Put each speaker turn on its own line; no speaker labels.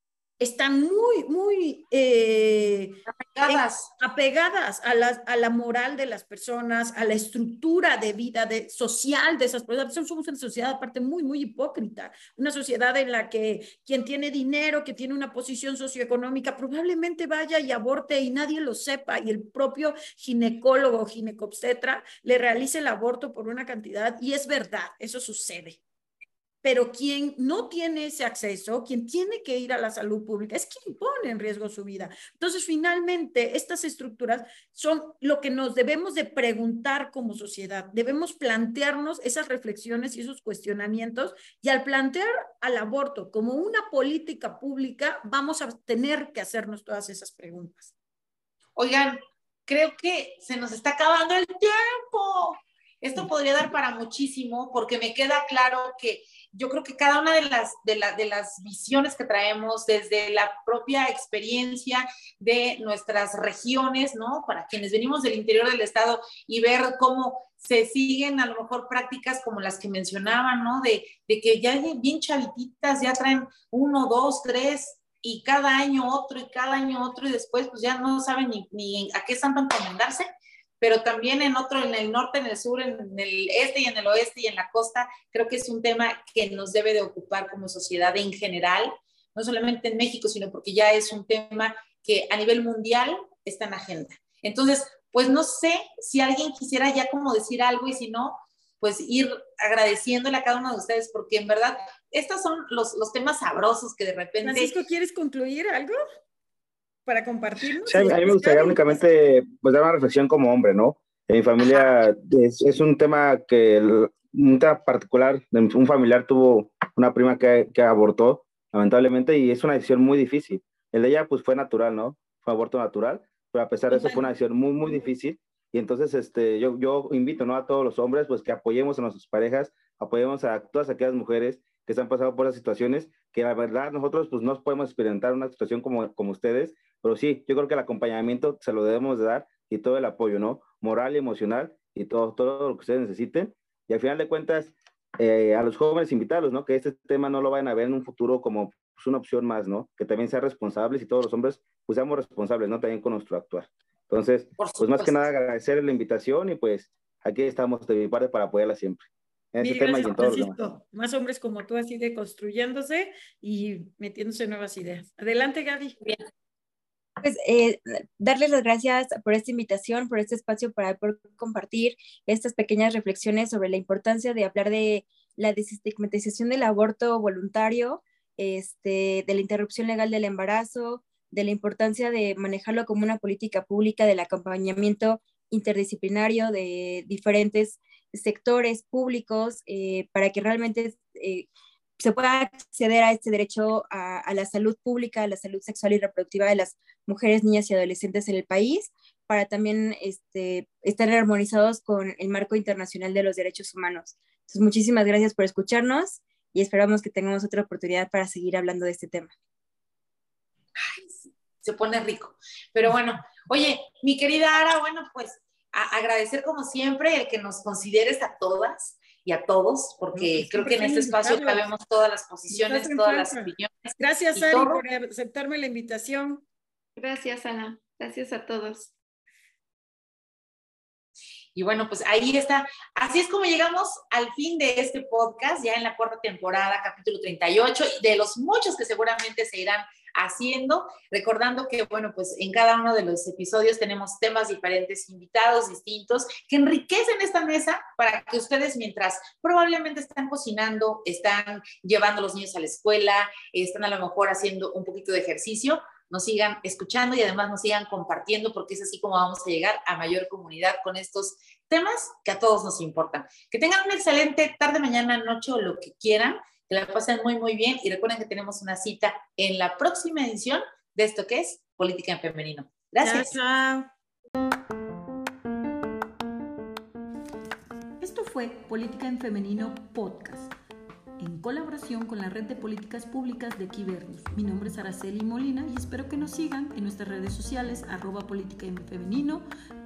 están muy, muy eh, apegadas, apegadas a, la, a la moral de las personas, a la estructura de vida de, social de esas personas. Somos una sociedad aparte muy, muy hipócrita, una sociedad en la que quien tiene dinero, que tiene una posición socioeconómica, probablemente vaya y aborte y nadie lo sepa y el propio ginecólogo o ginecobstetra le realice el aborto por una cantidad y es verdad, eso sucede pero quien no tiene ese acceso, quien tiene que ir a la salud pública, es quien pone en riesgo su vida. Entonces, finalmente, estas estructuras son lo que nos debemos de preguntar como sociedad. Debemos plantearnos esas reflexiones y esos cuestionamientos y al plantear al aborto como una política pública, vamos a tener que hacernos todas esas preguntas.
Oigan, creo que se nos está acabando el tiempo. Esto podría dar para muchísimo porque me queda claro que yo creo que cada una de las, de, de las visiones que traemos desde la propia experiencia de nuestras regiones, ¿no? Para quienes venimos del interior del estado y ver cómo se siguen a lo mejor prácticas como las que mencionaban, ¿no? De, de que ya bien chavititas ya traen uno, dos, tres y cada año otro y cada año otro y después pues ya no saben ni, ni a qué santo encomendarse pero también en otro, en el norte, en el sur, en el este y en el oeste y en la costa, creo que es un tema que nos debe de ocupar como sociedad en general, no solamente en México, sino porque ya es un tema que a nivel mundial está en agenda. Entonces, pues no sé si alguien quisiera ya como decir algo y si no, pues ir agradeciéndole a cada uno de ustedes, porque en verdad, estos son los, los temas sabrosos que de repente...
Francisco, ¿quieres concluir algo? Para compartir.
Sí, a mí me gustaría únicamente pues, dar una reflexión como hombre, ¿no? En mi familia es, es, un tema que, un tema particular, un familiar tuvo una prima que, que, abortó, lamentablemente, y es una decisión muy difícil. El de ella, pues fue natural, ¿no? Fue aborto natural, pero a pesar de eso fue una decisión muy, muy difícil. Y entonces, este, yo, yo invito, ¿no? A todos los hombres, pues que apoyemos a nuestras parejas, apoyemos a todas aquellas mujeres que se han pasado por esas situaciones, que la verdad nosotros pues no podemos experimentar una situación como, como ustedes, pero sí, yo creo que el acompañamiento se lo debemos de dar y todo el apoyo, ¿no? Moral y emocional y todo, todo lo que ustedes necesiten. Y al final de cuentas, eh, a los jóvenes invitarlos, ¿no? Que este tema no lo vayan a ver en un futuro como pues, una opción más, ¿no? Que también sean responsables y todos los hombres pues seamos responsables, ¿no? También con nuestro actuar. Entonces, pues más que nada agradecer la invitación y pues aquí estamos de mi parte para apoyarla siempre.
En este tema y en todo Más hombres como tú así de construyéndose y metiéndose nuevas ideas. Adelante, Gaby. Bien.
Pues eh, darles las gracias por esta invitación, por este espacio para poder compartir estas pequeñas reflexiones sobre la importancia de hablar de la desestigmatización del aborto voluntario, este, de la interrupción legal del embarazo, de la importancia de manejarlo como una política pública, del acompañamiento interdisciplinario de diferentes sectores públicos eh, para que realmente eh, se pueda acceder a este derecho a, la salud pública, a la salud sexual y reproductiva de las mujeres, niñas y adolescentes en el país, para también este, estar armonizados con el marco internacional de los derechos humanos. Entonces, muchísimas gracias por escucharnos y esperamos que tengamos otra oportunidad para seguir hablando de este tema.
Ay, se pone rico. Pero bueno, oye, mi querida Ara, bueno, pues agradecer como siempre el que nos consideres a todas y a todos, porque pues, creo que en este espacio cabemos todas las posiciones, todas las opiniones.
Gracias, Ari, por aceptarme la invitación.
Gracias, Ana. Gracias a todos.
Y bueno, pues ahí está. Así es como llegamos al fin de este podcast, ya en la cuarta temporada, capítulo 38, y de los muchos que seguramente se irán haciendo, recordando que, bueno, pues en cada uno de los episodios tenemos temas diferentes, invitados distintos, que enriquecen esta mesa para que ustedes mientras probablemente están cocinando, están llevando a los niños a la escuela, están a lo mejor haciendo un poquito de ejercicio, nos sigan escuchando y además nos sigan compartiendo porque es así como vamos a llegar a mayor comunidad con estos temas que a todos nos importan. Que tengan una excelente tarde, mañana, noche o lo que quieran que la pasen muy, muy bien y recuerden que tenemos una cita en la próxima edición de esto que es Política en Femenino. Gracias. Chao,
Esto fue Política en Femenino Podcast, en colaboración con la Red de Políticas Públicas de Quibernus. Mi nombre es Araceli Molina y espero que nos sigan en nuestras redes sociales, arroba política en femenino,